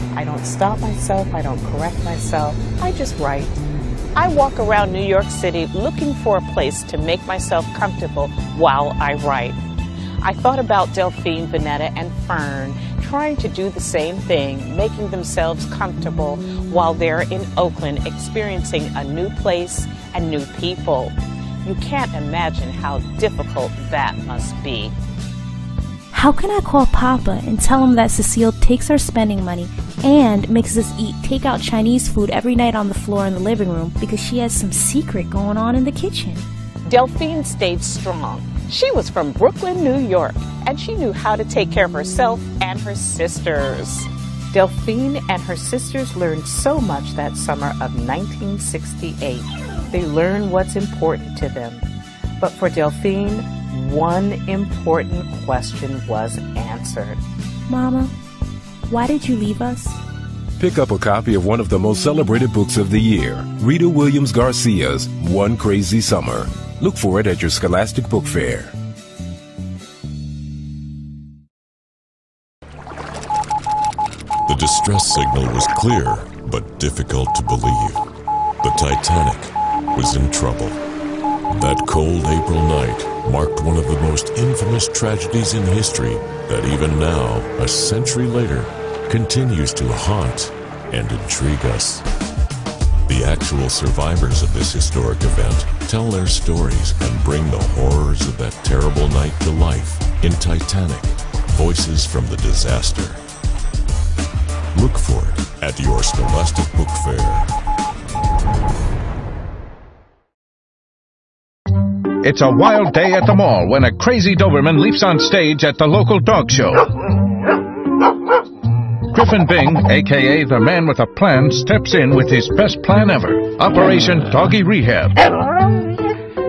I don't stop myself, I don't correct myself, I just write. I walk around New York City looking for a place to make myself comfortable while I write. I thought about Delphine, Vonetta, and Fern trying to do the same thing, making themselves comfortable while they're in Oakland experiencing a new place and new people. You can't imagine how difficult that must be. How can I call Papa and tell him that Cecile takes our spending money and makes us eat takeout Chinese food every night on the floor in the living room because she has some secret going on in the kitchen? Delphine stayed strong. She was from Brooklyn, New York, and she knew how to take care of herself and her sisters. Delphine and her sisters learned so much that summer of 1968. They learned what's important to them. But for Delphine, one important question was answered. Mama, why did you leave us? Pick up a copy of one of the most celebrated books of the year, Rita Williams Garcia's One Crazy Summer. Look for it at your Scholastic Book Fair. The distress signal was clear, but difficult to believe. The Titanic was in trouble. That cold April night marked one of the most infamous tragedies in history that even now, a century later, continues to haunt and intrigue us. The actual survivors of this historic event tell their stories and bring the horrors of that terrible night to life in Titanic Voices from the Disaster. Look for it at your Scholastic Book Fair. It's a wild day at the mall when a crazy Doberman leaps on stage at the local dog show. Griffin Bing, aka the man with a plan, steps in with his best plan ever Operation Doggy Rehab.